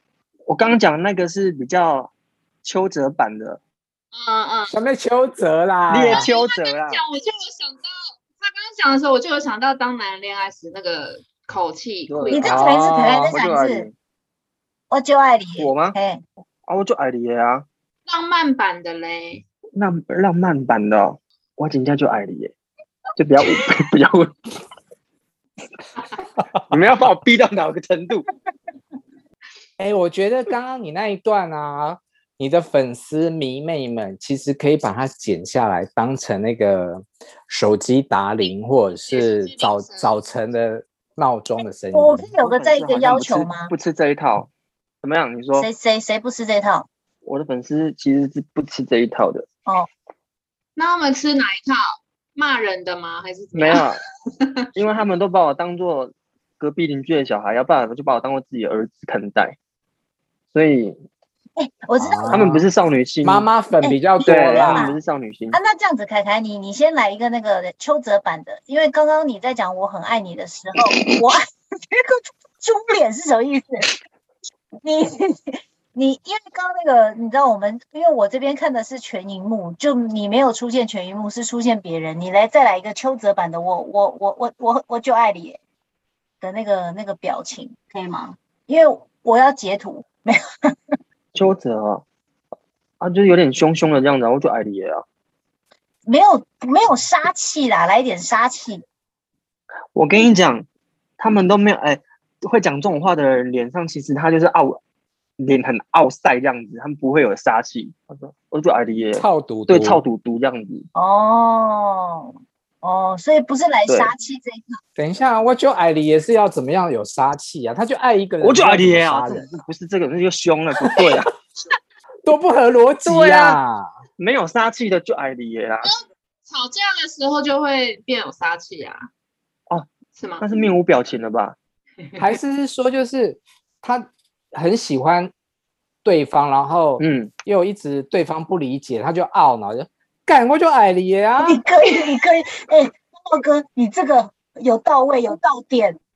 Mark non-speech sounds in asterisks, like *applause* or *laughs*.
我刚刚讲那个是比较邱泽版的，嗯嗯。什么邱泽啦？列邱泽啦，讲，我就有想到他刚刚讲的时候，我就有想到《当男人恋爱时》那个口 *laughs* 气。对你再讲一次，凯凯我哦再就讲爱一次，你，我就爱你，我吗？哎，啊，我就爱你了啊！浪漫版的嘞，浪浪漫版的哦、我真正就爱你耶，就 *laughs* 不要不要问，你们要把我逼到哪个程度？哎，我觉得刚刚你那一段啊，你的粉丝迷妹们其实可以把它剪下来，当成那个手机打铃或者是手机铃早声早晨的闹钟的声音。我可以有个这一我粉个丝好像要不吃求吗？不吃这一套，怎么样？你说谁谁谁不吃这套？我的粉丝其实是不吃这一套的，那他们吃哪一套？骂人的吗？还是怎么没样有？，啊 *laughs* 因为他们都把我当做隔壁邻居的小孩，要不然就把我当做自己的儿子看待，所以哎我知道啊他们不是少女心，妈妈粉比较多对，他啦们。不是少女心啊，，那这样子，凯凯，你你先来一个那个邱泽版的，因为刚刚你在讲我很爱你的时候，我 *laughs* 这个猪脸是什么意思？你你因为刚刚那个，你知道我们，因为我这边看的是全荧幕，就你没有出现全荧幕，是出现别人。你来再来一个邱泽版的，我我我我我我就爱你耶的那个那个表情，可以吗？因为我要截图，没有邱泽啊，啊，就是有点凶凶的这样子啊，然后就艾丽耶啊。没有没有杀气啦，来一点杀气。我跟你讲，他们都没有哎，会讲这种话的人脸上其实他就是傲，脸很傲晒这样子，他们不会有杀气。他说，我就艾丽耶，操毒对，毒操嘟嘟这样子。哦哦，所以不是来对杀气这一等一下，我就爱你也是要怎么样有杀气啊？他就爱一个人，我就艾爱丽耶啊，杀这人，不是这个，那就凶了，不对啊， *laughs* 多不合逻辑对啊！没有杀气的就啊艾丽耶啦，吵架的时候就会变有杀气啊。哦，是吗那？是面无表情的吧？还是是说，就是他很喜欢对方，然后嗯，又一直对方不理解，他就懊恼，就干我就爱你啊 *laughs* 个，，你可以，你可以，哎、浩哥，你这个有到位，有到点，